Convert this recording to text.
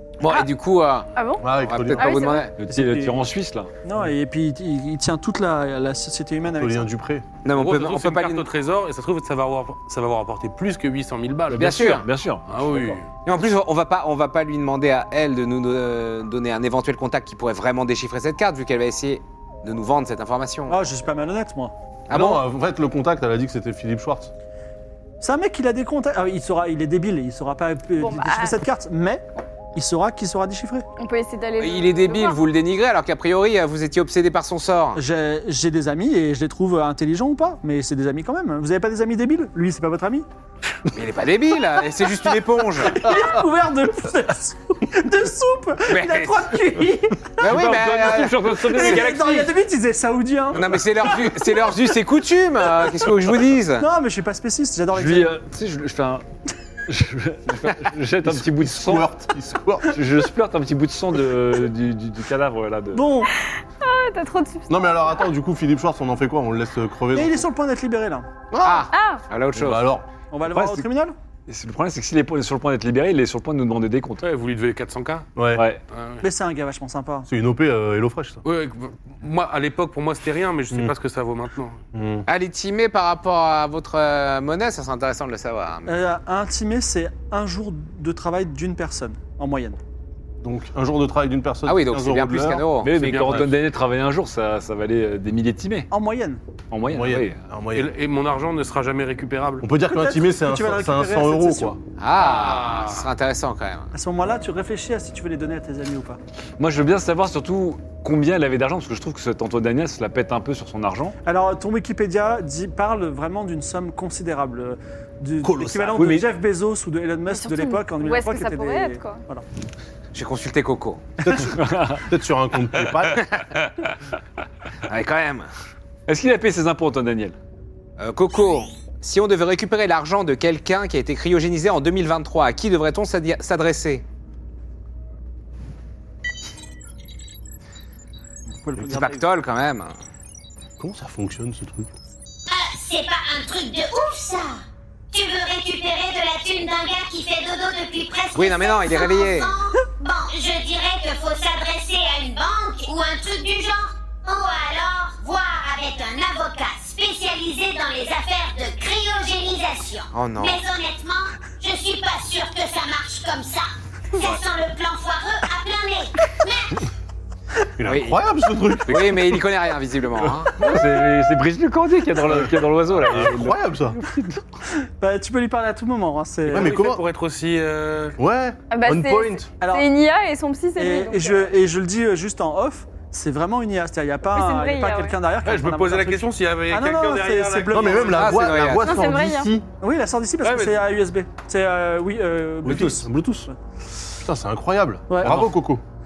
Bon, et du coup, euh, Ah bon Ah, on va Hectolien peut-être pas Ah oui, vous c'est demander. Le ti- le tyran suisse là Non, et puis il, il tient toute la, la société humaine avec ça. Hectolien Dupré. Non, mais En on gros, ça se peut, trouve, on c'est peut une pas carte les- au trésor et ça se trouve que ça va avoir, ça va avoir apporté plus que 800 000 balles. Bien sûr. Bien sûr. Ah oui. Bah Et en plus, on va pas, on va pas lui demander à elle de nous euh, donner un éventuel contact qui pourrait vraiment déchiffrer cette carte, vu qu'elle va essayer de nous vendre cette information. Ah, je suis pas malhonnête, moi. Ah non, bon en fait, le contact, elle a dit que c'était Philippe Schwartz. C'est un mec qui a des contacts. Ah, il, saura, il est débile, il saura pas euh, déchiffrer bah. cette carte, mais il saura qui saura déchiffrer. On peut essayer d'aller. le- Il est le débile, voir. vous le dénigrez, alors qu'a priori, euh, vous étiez obsédé par son sort. J'ai j'ai des amis et je les trouve euh, intelligents ou pas, mais c'est des amis quand même. Vous avez pas des amis débiles Lui, c'est pas votre ami Mais il est pas débile, euh, c'est juste une éponge. Ah. Couvert de, de soupe, de soupe. Il a Mais- trois QI bah oui, mais. euh, Et dans- Il y a deux minutes, il disait saoudien. Non, mais c'est leur, ju- c'est leur juste et coutume. euh, Qu'est-ce que vous voulez que je vous dise Non, mais je suis pas spéciste, j'adore les Je lui, euh, tu sais, je, je fais un. Je, je- je jette un petit bout de sang. Squirt, il squirt. Je, je splurte un petit bout de sang de, du, du- du cadavre là. De... Bon, Ah, T'as trop de substance. Non mais alors attends, du coup Philippe Schwartz, on en fait quoi On le laisse euh, crever et il dans- est sur le point d'être libéré là. Ah, Ah ah, là, autre chose. Bah alors, On va le Ouais, voir au c'est- tribunal Et c'est- le problème, c'est que s'il est pour- sur le point d'être libéré, il est sur le point de nous demander des comptes. Ouais, vous lui devez 400K ouais. Ouais. Ah ouais. Mais c'est un gars vachement sympa. C'est une OP euh, Hello Fresh ça. Ouais, ouais, moi, à l'époque, pour moi, c'était rien, mais je sais Mm. pas ce que ça vaut maintenant. Hmm. Ah, les timés par rapport à votre euh, monnaie, ça c'est intéressant de le savoir. Euh, intimer, c'est un jour de travail d'une personne, en moyenne. Donc un jour de travail d'une personne. Ah oui, donc 15 c'est bien euros de plus qu'un l'heure. euro. Mais, c'est mais bien, quand ouais. Antoine Daniel travaillait un jour, ça, ça valait euh, des milliers de timés, En moyenne. en moyenne. Ah En moyenne. oui. En moyenne. Et, et mon argent ne sera jamais récupérable. On peut dire qu'un Peut-être timé c'est que un, tu vas le c'est un récupérer à 100 cette euros session. quoi. Ah, ce serait intéressant quand même. À ce moment-là, tu réfléchis à si tu veux les donner à tes amis ou pas. Moi, je veux bien savoir surtout combien il avait d'argent, parce que je trouve que cet Antoine Daniel se la pète un peu sur son argent. Alors, ton Wikipédia dit- parle vraiment d'une somme considérable. euh, Du, Colossal. L'équivalent Oui, de mais- Jeff Bezos ou de Elon Musk de surtout, l'époque en Où est-ce 2003 que qui ça étaient des... pourrait être quoi Voilà. J'ai consulté Coco. Peut-être sur un compte PayPal. Ouais, Ah, quand même. Est-ce qu'il a payé ses impôts, Antoine Daniel Euh, Coco, si on devait récupérer l'argent de quelqu'un qui a été cryogénisé en 2023, à qui devrait-on s'adi- s'adresser Vous pouvez le Le petit regarder. pactole quand même. Comment ça fonctionne ce truc Euh, c'est pas un truc de ouf ça Tu veux récupérer de la thune d'un gars qui fait dodo depuis presque Oui, non, mais non, il est 700 réveillé. ans Bon, je dirais que faut s'adresser à une banque ou un truc du genre. Ou alors voir avec un avocat spécialisé dans les affaires de cryogénisation. Oh non. Mais honnêtement, je suis pas sûre que ça marche comme ça. Ça sent le plan foireux à plein nez. Mais Il est Oui. incroyable ce truc Oui, mais il y connaît rien visiblement. hein. C'est c'est Brice Lucordi qui est dans le- qui est dans l'oiseau là. Incroyable ça Bah, tu peux lui parler à tout moment. hein, c'est- Ouais, mais mais comment comment- pour être aussi euh, Ouais Ah bah, On c'est- point Alors, C'est une IA et son psy, c'est lui. et, donc, et je, euh, et je le dis euh, juste en off, c'est vraiment une IA. C'est-à-dire, il n'y a pas, Oui, c'est un- une il y a vraie pas IA, quelqu'un derrière qui est en ouais, Eh, je train me posais d'inventer la un question truc. s'il y avait Ah non, quelqu'un non, derrière. c'est- là, c'est qui- bleu. Non mais même Ah, la c'est voix, la vrai, voix hein. Non, sort c'est vrai, d'ici. Oui, la sort d'ici parce Ouais, que mais- c'est à USB. C'est euh, oui, euh, Bluetooth. Bluetooth. Bluetooth. Putain, c'est incroyable. Ouais. Bravo Coco.